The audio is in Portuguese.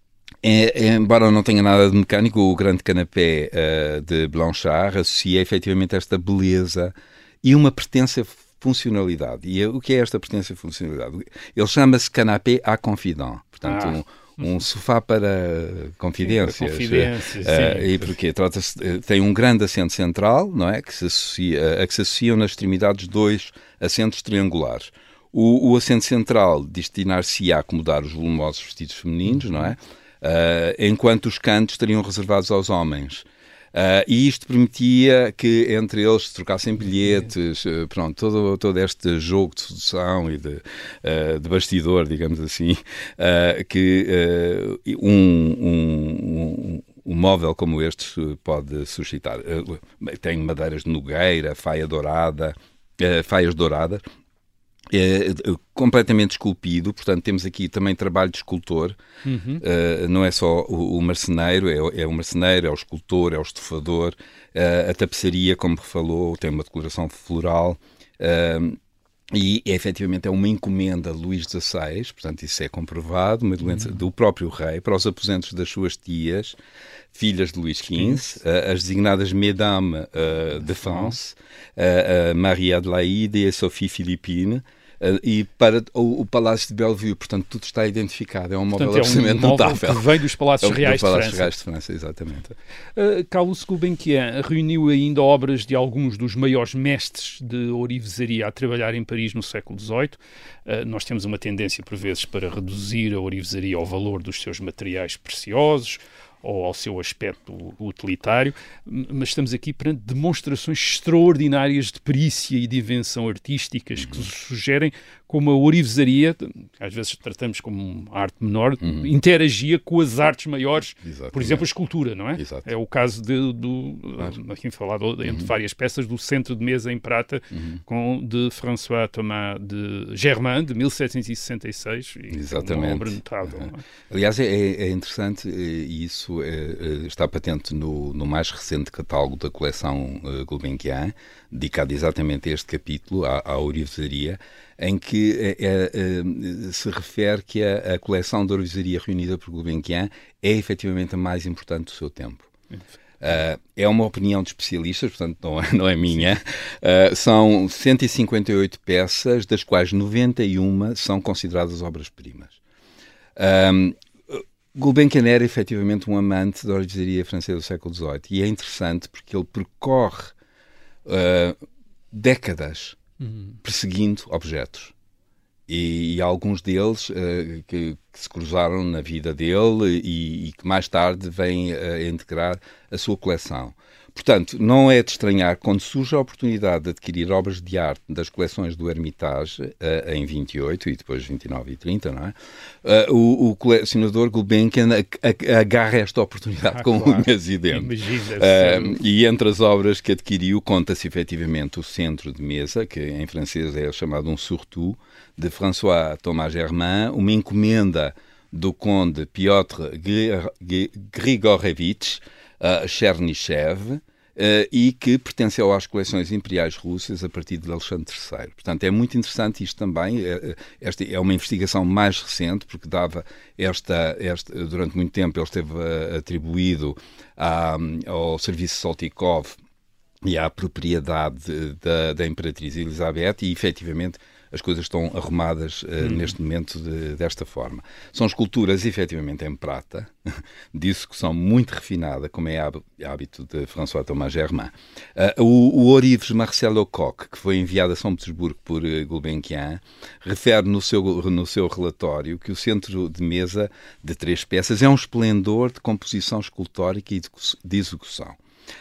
é, embora não tenha nada de mecânico, o grande canapé uh, de Blanchard associa efetivamente esta beleza e uma pertença funcionalidade. E o que é esta pertença funcionalidade? Ele chama-se canapé à confident, portanto, ah. um, um, sofá para confidências. Confidências uh, e porque trata-se eh, tem um grande assento central, não é, que se associa, a que se associam nas extremidades dois assentos triangulares. O, o assento central destinar-se a acomodar os volumosos vestidos femininos, não é? Uh, enquanto os cantos estariam reservados aos homens. Uh, e isto permitia que entre eles se trocassem bilhetes, uh, pronto, todo, todo este jogo de sedução e de, uh, de bastidor, digamos assim, que um, um, um, móvel como este pode suscitar. tem madeiras de nogueira, faia dourada, faias douradas, é, é, completamente esculpido, portanto temos aqui também trabalho de escultor, uhum. uh, não é só o, o marceneiro, é, é, o marceneiro, é o escultor, é o estufador, uh, a tapeçaria, como falou, tem uma decoração floral, uh, e efetivamente é uma encomenda de Luís XVI, portanto isso é comprovado, uma doença uhum. do próprio rei, para os aposentos das suas tias, filhas de Luís XV, as designadas Mesdames de France, Maria Adelaide e Sophie Philippine, Uh, e para o, o, Palácio de Bellevue, portanto, tudo está identificado. É um móvel portanto, absolutamente é um notável. Que vem dos Palácios é Reais, do Palácio de Reais de França. exatamente. Uh, Carlos Gulbenkian reuniu ainda obras de alguns dos maiores mestres de orivesaria a trabalhar em Paris no século XVIII. Uh, nós temos uma tendência, por vezes, para reduzir a orivesaria ao valor dos seus materiais preciosos ou ao seu aspecto utilitário, mas estamos aqui perante demonstrações extraordinárias de perícia e de invenção artísticas uhum. que sugerem como a orivesaria, às vezes tratamos como arte menor, uhum. interagia com as artes maiores, por exemplo, a escultura, não é? Exato. É o caso de, do, claro. aqui falado entre uhum. várias peças, do centro de mesa em prata uhum. com, de François Thomas de Germain, de 1766, Exatamente. uma obra notável. Uhum. É? Aliás, é, é, interessante, eh, e isso é, é, está patente no, no mais recente catálogo da coleção uh, Gulbenkian, dedicado exatamente a este capítulo, à, à orivesaria, em que é, é, se refere que a, a coleção de orivesaria reunida por Gulbenkian é efetivamente a mais importante do seu tempo. Uh, é uma opinião de especialistas, portanto não é, não é minha. Uh, são 158 peças, das quais 91 são consideradas obras-primas. Um, Gulbenkian era efetivamente um amante da originaria francesa do século XVIII e é interessante porque ele percorre uh, décadas uhum. perseguindo objetos. E, e, alguns deles uh, que, que, se cruzaram na vida dele e, e que mais tarde vêm a integrar a sua coleção. Portanto, não é de estranhar quando surge a oportunidade de adquirir obras de arte das coleções do Hermitage uh, em 28 e depois 29 e 30, não é? Uh, o, o colecionador Gulbenkian agarra esta oportunidade ah, com claro. unhas e dentes. Uh, e entre as obras que adquiriu conta-se efetivamente o centro de mesa, que em francês é chamado um surtout, de François Thomas Germain, uma encomenda do conde Piotr Grigorevich, uh, Chernyshев, Uh, e que pertenceu às coleções imperiais russas a partir de Alexandre III. Portanto, é muito interessante isto também. É, esta é uma investigação mais recente, porque dava esta, esta durante muito tempo ele esteve uh, atribuído à, ao serviço Soltikov e à propriedade da, da Imperatriz Elizabeth, e efetivamente as coisas estão arrumadas uh, hum. neste momento de, desta forma. São esculturas efetivamente em prata, de execução muito refinada, como é hábito de François Thomas Germain. Uh, o, o Orives Marcel Lecoq, que foi enviado a São Petersburgo por uh, Gulbenkian, refere no seu, no seu relatório que o centro de mesa de três peças é um esplendor de composição escultórica e de, de execução.